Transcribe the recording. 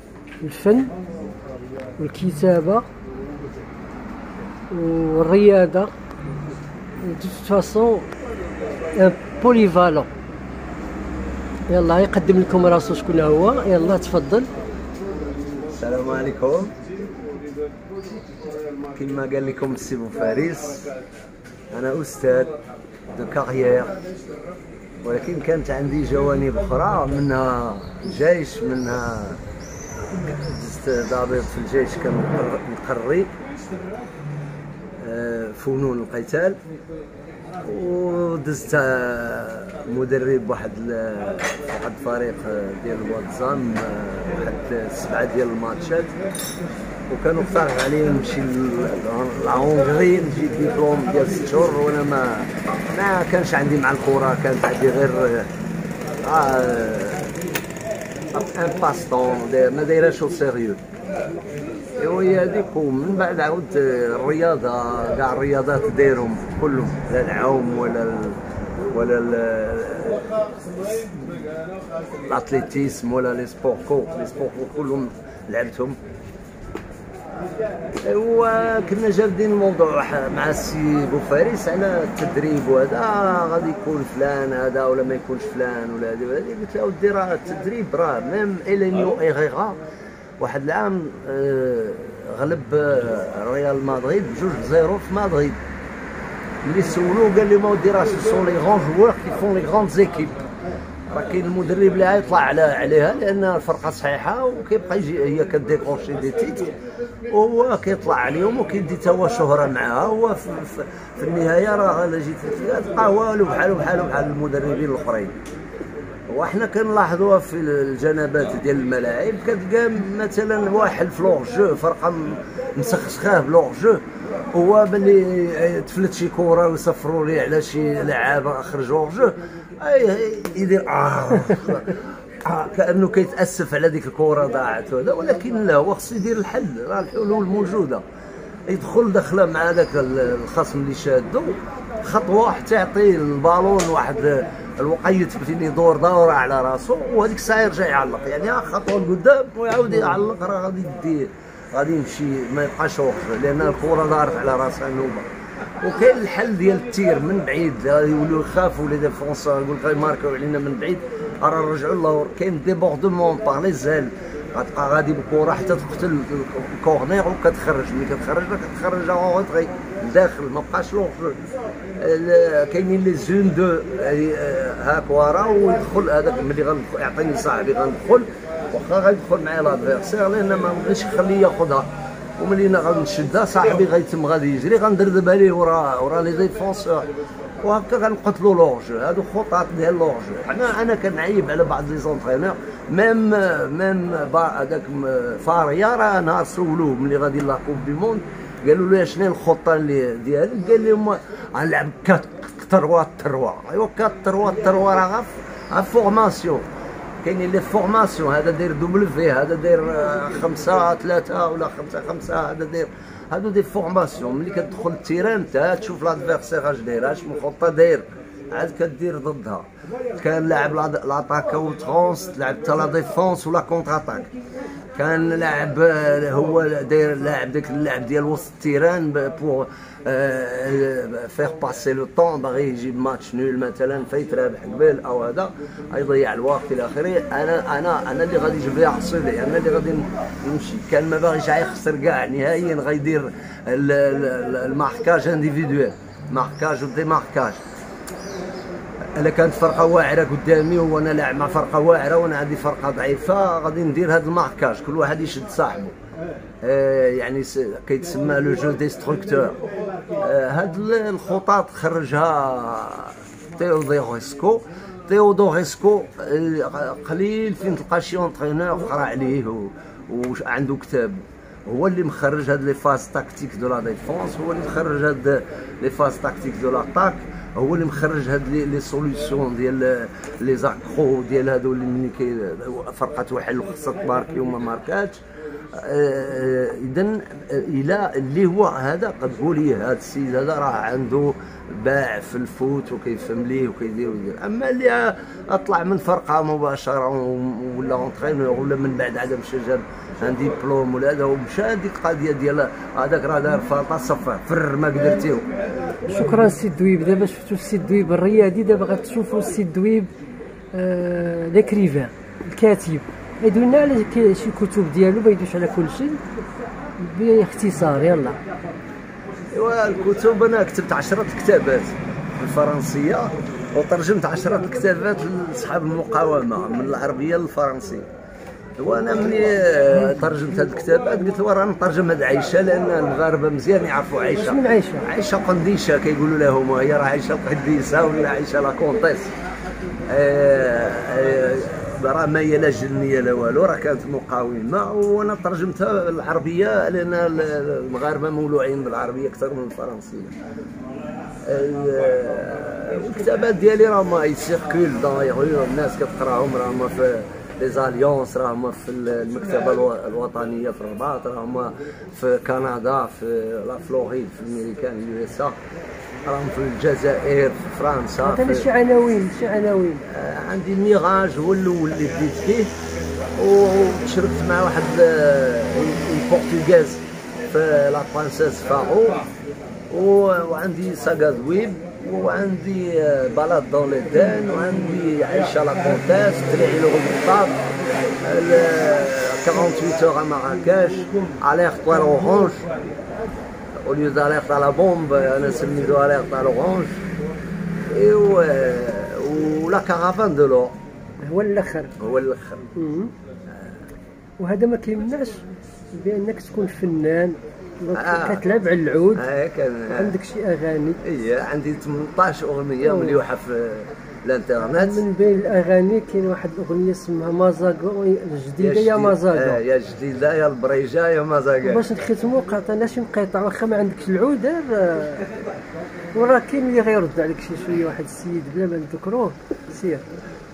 الفن والكتابة والرياضة دو فاسون ان بوليفالون يلا يقدم لكم راسو شكون هو. يلا تفضل. السلام عليكم. كما قال لكم السي فارس أنا أستاذ دو كارير ولكن كانت عندي جوانب أخرى منها الجيش منها دزت ضابط في الجيش آه، فنون القتال ودزت مدرب واحد واحد الفريق ديال الواتزام واحد سبعه ديال الماتشات وكانوا اقترح علي نمشي لهونغري نجيب ديبلوم ديال ست شهور وأنا ما ما كانش عندي مع الكرة كانت عندي غير آه ان باستون ما دايرهاش سيريو ايوا هي هذيك ومن بعد عاود الرياضه كاع الرياضات دايرهم كلهم لا العوم ولا ال ولا الاتليتيسم ولا لي سبور كو لي سبور كو كلهم لعبتهم وكنا جابدين الموضوع مع السي بوفاريس على التدريب وهذا. غادي يكون فلان هذا ولا ما يكونش فلان ولا هذه ولا قلت له ودي راه التدريب راه ميم إلينيو إيغيغا. واحد العام آه، غلب آه، ريال مدريد بجوج زيرو في مدريد. ملي سولوه قال لهم أودي راه سو لي غون جوار كي فون لي غون زيكيب راه كاين المدرب اللي يطلع على عليها لأن الفرقة صحيحة وكيبقى يجي هي كديكونشي دي تيتر وهو كيطلع عليهم وكيدي تا هو شهرة معاها. هو في, في النهاية راه الا جيت تلقى والو بحالو بحالو بحال المدربين الأخرين. وحنا كنلاحظوها في الجنبات ديال الملاعب كتلقى مثلا واحد في لوغ جو فرقة مسخسخاه بلوغ جو. هو ملي تفلت شي كره ويصفروا ليه على شي لعابة خرج لوغ جو يدير آه, آه كأنه كيتأسف على ديك الكره ضاعت وهذا ولكن لا هو خصو يدير الحل. راه الحلول موجودة. يدخل دخلة مع هذاك الخصم اللي شادو. خطوه حتى يعطي البالون واحد الوقيت فهمتيني يدور دورة على راسو وهذيك الساعة يرجع يعلق. يعني خطوة لقدام ويعاود يعلق راه غادي يدي غادي يمشي ما يبقاش وقف لأن الكره دارت على راسها نوبة. وكاين الحل ديال التير من بعيد يوليو يخافوا لي ديفونسور يقول لك يماركوا علينا من بعيد. راه نرجعوا اللور كاين ديبوردمون باغ لي زال غتبقى غادي بالكره حتى تقتل الكورنير وكتخرج. ملي كتخرج كتخرج اون غي لداخل ما بقاش لونغ كاينين لي زون دو هاك ورا ويدخل هذاك ملي غيعطيني صاحبي غندخل. واخا غيدخل معايا لادفيرسير لأن ما نبغيش نخليه ياخذها وملي غنشدها صاحبي غيتم غادي يجري غندردب عليه ورا ورا لي ديفونسور. وهكا غنقتلوا لورجو هادو خطط ديال لورجو حنا أنا كنعيب على بعض لي زونترينور. ميم ميم هذاك فاريا راه نهار سولوه ملي غادي لا كوب دي موند. قالوا له شنو الخطه اللي ديالك؟ قال لهم غنلعب 4 3 3 أيوا 4 3 3 راه غا فورماسيون كاينين لي فورماسيون هذا داير دوبل في هذا داير خمسة ثلاثة ولا خمسة خمسة هذا داير هادو دي فورماسيون ملي كتدخل التيران انت تشوف لادفيرسير اش داير اش من خطة داير. عاد كدير ضدها. كان لاعب لاطاك أو ترونس تلعب حتى لا ديفونس ولا كونتر اتاك كان لاعب هو داير لاعب داك اللاعب ديال وسط التيران بور فيغ باسي لو طون باغي يجيب ماتش نول مثلا فيترابح قبل أو هذا. يضيع الوقت إلى آخره. أنا أنا أنا اللي غادي يجيب لي عصيلي أنا اللي غادي نمشي. كان ما باغيش يخسر كاع نهائيا غيدير الماركاج انديفيدويل ماركاج وديماركاج أنا كانت فرقة واعرة قدامي وأنا لاعب مع فرقة واعرة وأنا عندي فرقة ضعيفة غادي ندير هذا الماركاج كل واحد يشد صاحبه آه يعني كيتسمى لو جو ديستركتور هاد الخطط خرجها تيودوريسكو. تيودوريسكو آه قليل فين تلقى شي اونترينور قرا عليه وعنده كتاب. هو اللي مخرج هاد لي فاز تاكتيك دو لا ديفونس هو اللي مخرج هاد لي فاز تاكتيك دو لاتاك هو اللي مخرج هاد لي سوليسيون ديال لي زاكرو ديال هادو اللي ملي فرقة واحد خصها تماركي وما ماركاتش. اذا إلى اللي هو هذا قد قولي هذا السيد هذا راه عنده باع في الفوت وكيفهم ليه وكيدير ويدير أما اللي أطلع من فرقة مباشرة ولا اونترينور ولا من بعد عاد مشى جاب ان ديبلوم ولا هذا ومشى هذيك القضية ديال هذاك راه دار فرطة صفه فر ما قدرتيو. شكرا سي دويب. دابا شفتوا السي دويب الرياضي دابا غتشوفوا السي دويب آه ليكريفان الكاتب. يدوي لنا على شي كتب ديالو ما يدوش على كل شيء باختصار يلا ايوا الكتب أنا كتبت عشرة كتابات بالفرنسيه وترجمت عشرة كتابات لاصحاب المقاومه من العربيه للفرنسيه وأنا ملي ترجمت هذه الكتابات قلت له راه نترجم هذه عائشه لأن المغاربه مزيان يعرفوا عائشه من عائشه عائشه قنديشه كيقولوا لهم هي راه عائشه القديسه ولا عائشه لا كونتيس راه ما هي لا جنية لا والو راه كانت مقاومة وأنا ترجمتها بالعربية لأن المغاربة مولوعين بالعربية أكثر من الفرنسية. الكتابات ديالي راهما يسيركول دون الناس كتقراهم راهما في لي زاليونس راهما في المكتبة الوطنية في الرباط راهما في كندا في لا فلوريد في الامريكان اليو إس راهم في الجزائر في فرنسا عطينا شي عناوين شي عناوين. آه عندي ميراج هو الأول اللي بديت فيه وشربت مع واحد البرتغاز في لا برانسيس فاغو وعندي ساغا دويب وعندي بلاد دون ليدان وعندي عائشه لا كونتاس تريعي لو غلطاب 48 heures à Marrakech, l'orange, au lieu d'alerte à la bombe, أنا سميتو alerte à l'orange. Et ولا كارافان دو لو هو الأخر. هو الأخر. وهذا ما كيمنعش بأنك تكون فنان. كتلعب على العود. آه كان عندك شي أغاني؟ اي عندي 18 أغنية مليوحة في الإنترنت. من بين الأغاني كاين واحد الأغنية اسمها مازاغو. الجديده يا مازاغو. آه يا جديدة يا البريجة يا مازاغو. باش نختموا قاطعنا شي مقطع. واخا ما عندكش العود آه، وراه كاين اللي غيرد عليك شي شوية واحد السيد بلا ما نذكروه. سير.